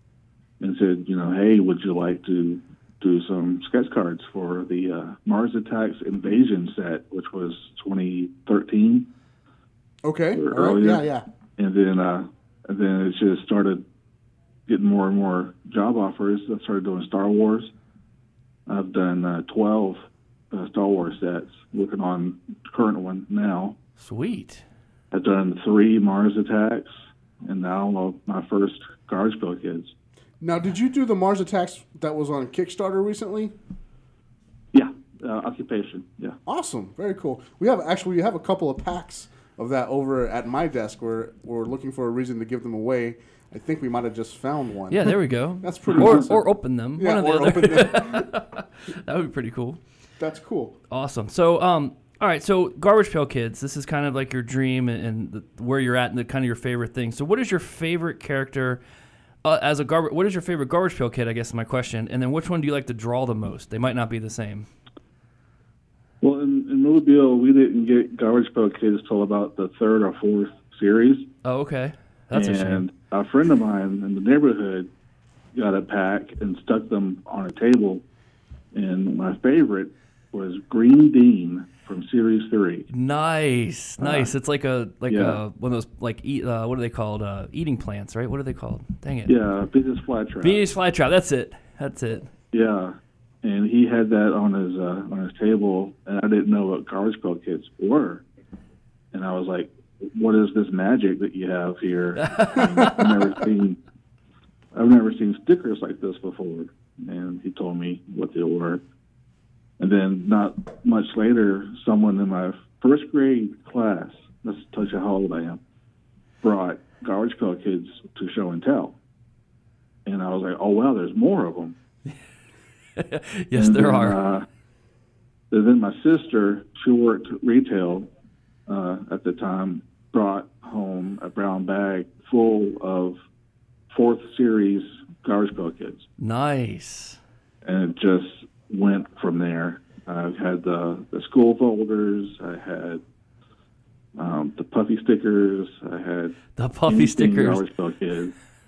and said, you know, hey, would you like to do some sketch cards for the uh, Mars Attacks Invasion set, which was 2013? okay, Or all right, earlier. yeah, yeah. And then, uh, and then it just started getting more and more job offers. I started doing Star Wars. I've done uh, 12 uh, Star Wars sets, working on the current one now. Sweet. I've done three Mars Attacks, and now uh, my first Guardsville Kids. Now, did you do the Mars attacks that was on Kickstarter recently? Yeah, uh, occupation. Yeah. Awesome, very cool. We have actually we have a couple of packs of that over at my desk. We're we're looking for a reason to give them away. I think we might have just found one. Yeah, there we go. That's pretty Or, awesome. or open them. Yeah, One or the or other. open them. That would be pretty cool. That's cool. Awesome. So, um, all right. So, Garbage Pail Kids. This is kind of like your dream and, and the, where you're at, and the kind of your favorite thing. So, what is your favorite character uh, as a garbage? What is your favorite Garbage Pail Kid? I guess is my question. And then, which one do you like to draw the most? They might not be the same. Well, in, in Mobile, we didn't get Garbage Pail Kids till about the third or fourth series, Oh, okay. That's a and shame. a friend of mine in the neighborhood got a pack and stuck them on a table. And my favorite was Green Bean from Series Three. Nice, nice. it's like a like Ah. yeah. a, one of those like eat, uh, what are they called? Uh, eating plants, right? What are they called? Dang it. Yeah, biggest flat trap. Venus flytrap. That's it. That's it. Yeah, and he had that on his uh, on his table, and I didn't know what Garbage Pail Kids were, and I was like, "What is this magic that you have here? I've never seen I've never seen stickers like this before." And he told me what they were, and then not much later, someone in my first grade class, this tells you how old I am, brought Garbage Pail Kids to show and tell. And I was like, oh, wow, there's more of them. Yes, And there then, are. Uh, and then my sister, she worked retail uh, at the time, brought home a brown bag full of fourth series garbage pail kids, Nice. and it just went from there. I've had the, the school folders, I had um, the puffy stickers, I had The puffy anything stickers. Garbage pail kids.